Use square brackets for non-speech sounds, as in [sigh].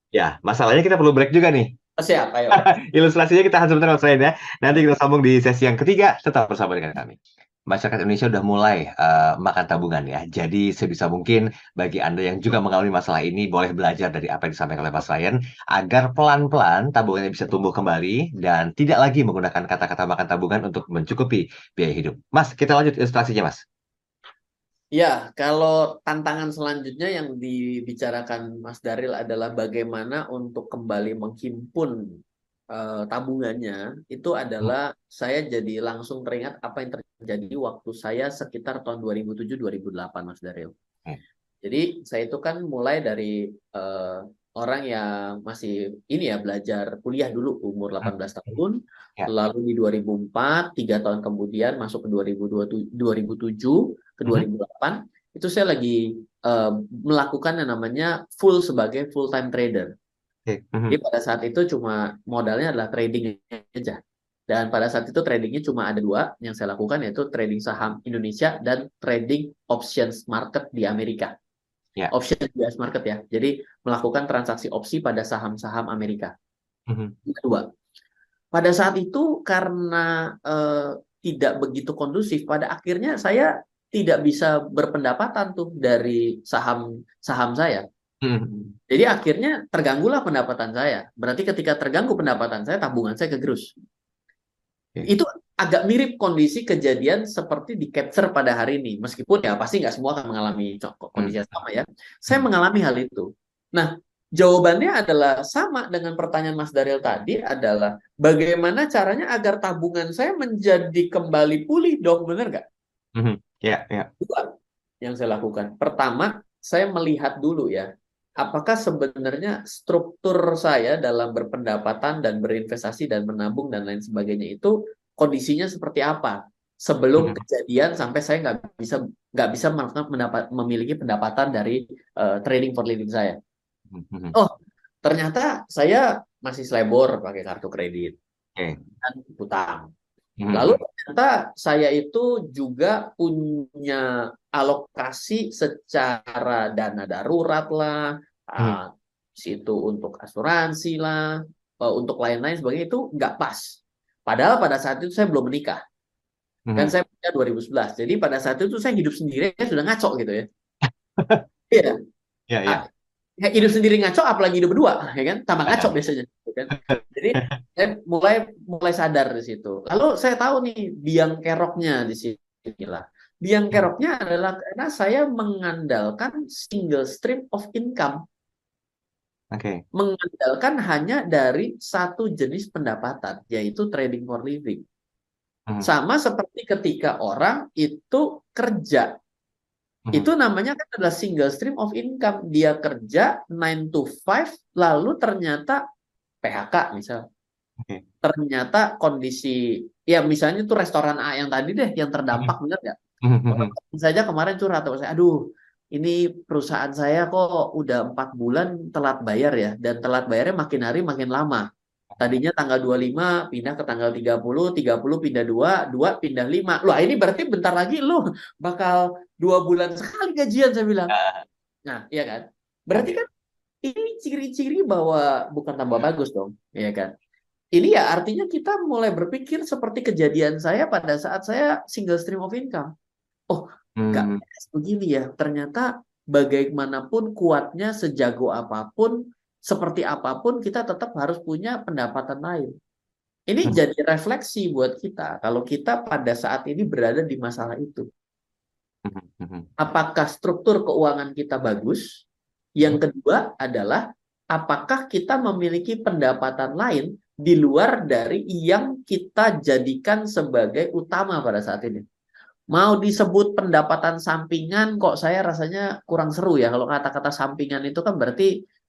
Ya, masalahnya kita perlu break juga nih. Oh, siap, ayo. [laughs] Ilustrasinya kita akan sebentar Mas ya. Nanti kita sambung di sesi yang ketiga. Tetap bersama dengan kami masyarakat Indonesia sudah mulai uh, makan tabungan ya. Jadi sebisa mungkin bagi Anda yang juga mengalami masalah ini boleh belajar dari apa yang disampaikan oleh Mas Ryan agar pelan-pelan tabungannya bisa tumbuh kembali dan tidak lagi menggunakan kata-kata makan tabungan untuk mencukupi biaya hidup. Mas, kita lanjut ilustrasinya, Mas. Ya, kalau tantangan selanjutnya yang dibicarakan Mas Daril adalah bagaimana untuk kembali menghimpun uh, tabungannya itu adalah hmm. saya jadi langsung teringat apa yang terjadi waktu saya sekitar tahun 2007-2008 Mas Daryl. Hmm. Jadi saya itu kan mulai dari uh, orang yang masih ini ya belajar kuliah dulu umur 18 hmm. tahun, ya. lalu di 2004 tiga tahun kemudian masuk ke 2007 ke 2008 hmm. itu saya lagi uh, melakukan yang namanya full sebagai full time trader. Okay. Mm-hmm. Jadi pada saat itu cuma modalnya adalah trading aja. Dan pada saat itu tradingnya cuma ada dua yang saya lakukan yaitu trading saham Indonesia dan trading options market di Amerika. Yeah. Option US market ya. Jadi melakukan transaksi opsi pada saham-saham Amerika. Mhm. Kedua, pada saat itu karena eh, tidak begitu kondusif, pada akhirnya saya tidak bisa berpendapatan tuh dari saham saham saya. Mhm. Jadi akhirnya terganggulah pendapatan saya. Berarti ketika terganggu pendapatan saya, tabungan saya kegerus. Oke. Itu agak mirip kondisi kejadian seperti di capture pada hari ini. Meskipun ya pasti nggak semua akan mengalami kondisi yang sama ya. Saya Hmm. mengalami hal itu. Nah, jawabannya adalah sama dengan pertanyaan Mas Daryl tadi adalah bagaimana caranya agar tabungan saya menjadi kembali pulih dong, bener nggak? Mhm. Ya, ya. Dua yang saya lakukan. Pertama, saya melihat dulu ya, apakah sebenarnya struktur saya dalam berpendapatan dan berinvestasi dan menabung dan lain sebagainya itu kondisinya seperti apa sebelum Mhm. kejadian sampai saya nggak bisa nggak bisa pendapat memiliki pendapatan dari eh, trading for living saya. Mhm. Oh, ternyata saya masih selebor pakai kartu kredit Oke. dan utang. Mhm. Lalu ternyata saya itu juga punya alokasi secara dana darurat lah, ah, situ untuk asuransi lah, eh, untuk lain-lain sebagainya itu nggak pas. Padahal pada saat itu saya belum menikah. Mhm. Kan saya menikah 2011. Jadi pada saat itu saya hidup sendiri sudah ngaco gitu ya. [laughs] Iya. Ya, ya. Ya, hidup sendiri ngaco apalagi hidup berdua ya kan tambah ngaco biasanya gitu kan [laughs] jadi [laughs] saya mulai mulai sadar di situ lalu saya tahu nih biang keroknya di sini lah biang keroknya adalah karena saya mengandalkan single stream of income Oke. mengandalkan hanya dari satu jenis pendapatan yaitu trading for living Mhm. sama seperti ketika orang itu kerja Mhm. itu namanya kan adalah single stream of income. Dia kerja 9 to 5, lalu ternyata PHK misal. Oke. Ternyata kondisi, ya misalnya itu restoran A yang tadi deh, yang terdampak, benar nggak? Mhm. Orang saja kemarin curhat saya, aduh ini perusahaan saya kok udah empat bulan telat bayar ya, dan telat bayarnya makin hari makin lama. Tadinya tanggal 25 pindah ke tanggal 30, 30 pindah 2, 2 pindah 5. Loh ini berarti bentar lagi lu bakal dua bulan sekali gajian saya bilang. Nah, iya kan? Berarti kan ini ciri-ciri bahwa bukan tambah bagus dong, iya kan? Ini ya artinya kita mulai berpikir seperti kejadian saya pada saat saya single stream of income. Oh, nggak Hmm. begini ya. Ternyata bagaimanapun kuatnya, sejago apa pun, seperti apa pun, kita tetap harus punya pendapatan lain. Ini Hmm. jadi refleksi buat kita kalau kita pada saat ini berada di masalah itu. Mhm. Mhm. Apakah struktur keuangan kita bagus? Yang kedua adalah apakah kita memiliki pendapatan lain di luar dari yang kita jadikan sebagai utama pada saat ini? Mau disebut pendapatan sampingan kok saya rasanya kurang seru ya. Kalau kata-kata sampingan itu kan berarti